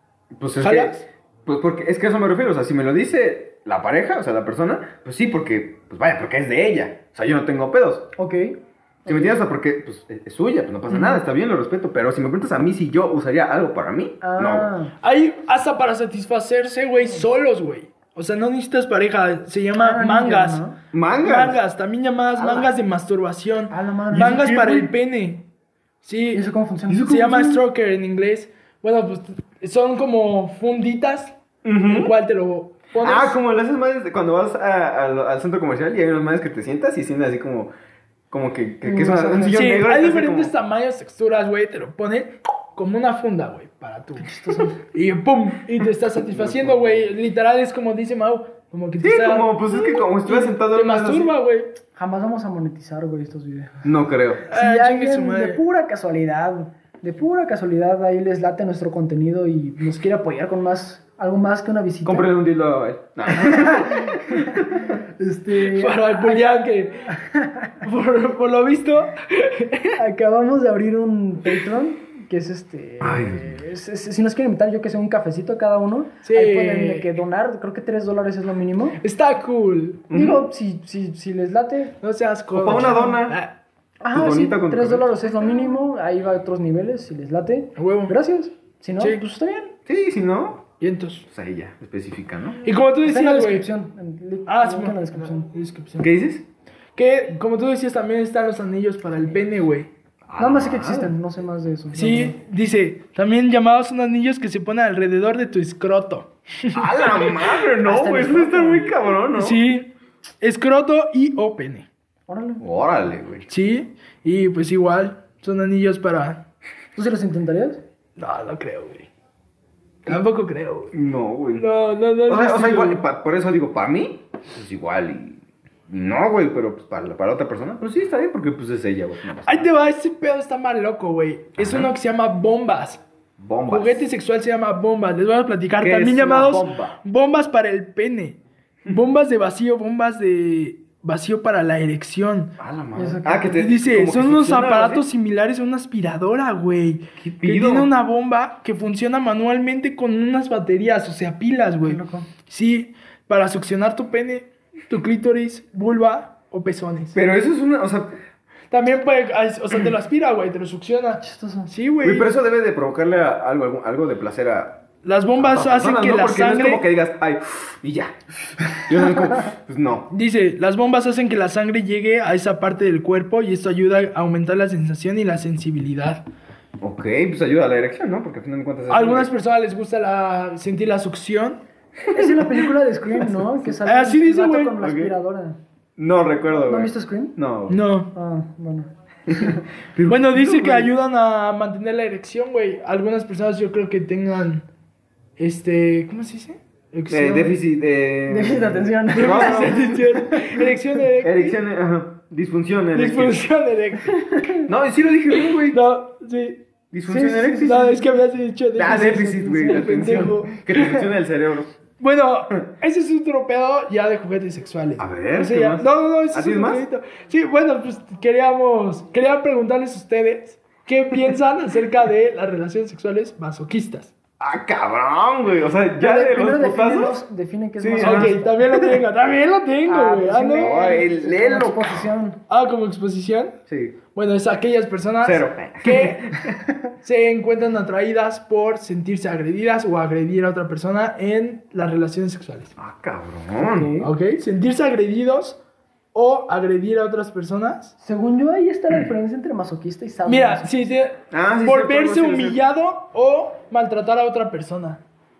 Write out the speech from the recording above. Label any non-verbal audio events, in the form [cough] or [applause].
pues es ¿Jalas? que, pues porque es que a eso me refiero, o sea, si me lo dice la pareja, o sea, la persona, pues sí, porque, pues vaya, porque es de ella, o sea, yo no tengo pedos. Ok. Si me entiendes, o sea, porque pues, es es suya, pues no pasa nada, está bien, lo respeto, pero si me preguntas a mí si yo usaría algo para mí, no. Ah. Hay hasta para satisfacerse, güey, solos, güey. O sea, no necesitas pareja, se llama Ah, no, mangas. no. Mangas. Mangas, también llamadas Ah. mangas de masturbación. A la madre. Mangas ¿Y eso para qué, el güey? pene. Sí. ¿Y eso cómo funciona? Se llama stroker en inglés. Bueno, pues son como funditas en el Ujú. cual te lo pones. Ah, como las esas madres de cuando vas a- a lo- al centro comercial y hay unas madres que te sientas y sienten así como, como que, que, que es una- un Sí, sillón negro. hay así diferentes como- tamaños, texturas, güey. Te lo ponen como una funda, güey, para tú. y pum, y te está satisfaciendo, güey. Literal es como dice Mau, como que te Sí, está... como, pues es que como estuviera sentado Te en una- masturba, güey. Jamás vamos a monetizar, güey, estos videos. No creo. Ah, si chingue su alguien madre. de pura casualidad, de pura casualidad, ahí les late nuestro contenido y nos quiere apoyar con más, algo más que una visita. Cómprale un dildo a él. No. [laughs] Este, [laughs] Para el Julián que... por, por lo visto... acabamos de abrir un Patreon, que es este... Ay, Dios es- es- si nos quieren invitar, yo que sé, un cafecito a cada uno. Sí. Ahí pueden de que donar, creo que 3 dólares es lo mínimo. Está cool. Digo, si, si, si les late, No seas cool. Ah, para una dona. Pues Ajá, sí, bonita con tu 3 cabello. dólares es lo mínimo, ahí va a otros niveles, si les late. A huevo. Gracias. Si no, Sí. pues está bien. Sí, si no, Y entonces... pues ahí ya, especifica, ¿no? Y como tú Está en la decías, güey... descripción. en li- Ah, link sí, en la descripción. descripción. ¿Qué dices? Que, como tú decías, también están los anillos para el pene, güey. Nada más sé que Ah. existen, no sé más de eso. No, no. Sí, dice, también llamados son anillos que se ponen alrededor de tu escroto. A la madre, no, Hasta güey. el Eso está fondo. muy cabrón, ¿no? Sí, escroto y o pene. Órale. Órale, güey. Sí, y pues igual, son anillos para... ¿Tú sí los intentarías? No, no creo, güey. Tampoco creo, güey. No, güey. No, no, no. o, sea, o sea, Pues, sí, igual, güey. pa- por eso digo, para mí, pues igual. Y, y no, güey, pero pues, para, la- para otra persona, pues sí, está bien, porque pues es ella, güey. no pasa Ahí te va, este pedo está más loco, güey. Es Ajá. uno que se llama bombas. nada. Bombas. Juguete sexual se llama bombas. Les voy a platicar. ¿Qué También es una llamados bomba? bombas para el pene. Bombas de vacío, bombas de vacío para la erección. A la madre. Eso que- Ah, que te. Dice, como que ¿eh? son unos succiona, aparatos ¿sí? similares a una aspiradora, güey. ¿Qué Que pido? tiene una bomba que funciona manualmente con unas baterías, o sea, pilas, güey. Qué loco. Sí, para succionar tu pene, tu clítoris, vulva o pezones. Pero eso es una. O sea, También puede, o sea, te lo aspira, güey, te lo succiona. Chistoso. Sí, güey. güey, pero eso debe de provocarle a- algo, algo, algo de placer a, Las bombas Otras hacen personas, que ¿no? la Porque No es sangre como que digas, ay, y ya. Yo no es como, pues no. Dice, las bombas hacen que la sangre llegue a esa parte del cuerpo y esto ayuda a aumentar la sensación y la sensibilidad. Ok, pues ayuda a la erección, ¿no? Porque al final de cuentas. es- A algunas personas les gusta la, sentir la succión. Es en la película de Scream, ¿no? Que sale Ah, [laughs] sí el dice, vato güey. con la Ok. aspiradora. No recuerdo, güey. ¿No viste Scream? No. No. Ah, bueno. Pero- Bueno, dice no, que güey. ayudan a mantener la erección, güey. Algunas personas yo creo que tengan Este, ¿cómo se dice? Eh, [laughs] déficit de. Déficit [laughs] de atención. No, no. Erección. Erección eréctil. Erección, ajá. Disfunción eréctil. Disfunción eréctil. No, sí lo dije bien, güey. No, sí. Disfunción Sí, sí, eréctil. sí, No, es que habías dicho Ah, déficit, güey, de atención. pendejo. Que te funciona el cerebro. Bueno, ese es un tropeado ya de juguetes sexuales. A ver, O sea, ¿qué ya- más? No, no, no, ¿Así ese es es un más? tropeadito. Sí, bueno, pues queríamos, quería preguntarles a ustedes qué piensan [laughs] acerca de las relaciones sexuales masoquistas. Ah, cabrón, güey. O sea, ya de Primero los define, putazos. los- define qué es Sí, más ajá. Ok, también lo tengo, también lo tengo, ah, güey. Ah, no. no, el- léelo, Como exposición. Ah, como exposición. Sí. Bueno, es aquellas personas Cero. [laughs] que se encuentran atraídas por sentirse agredidas o agredir a otra persona en las relaciones sexuales. Ah, cabrón. ¿Ok? Sentirse agredidos o agredir a otras personas. Según yo, ahí está la diferencia entre masoquista y sádico. Mm. Mira, sí, sí, Ah, sí, volverse cierto, algo así, humillado o maltratar a otra persona.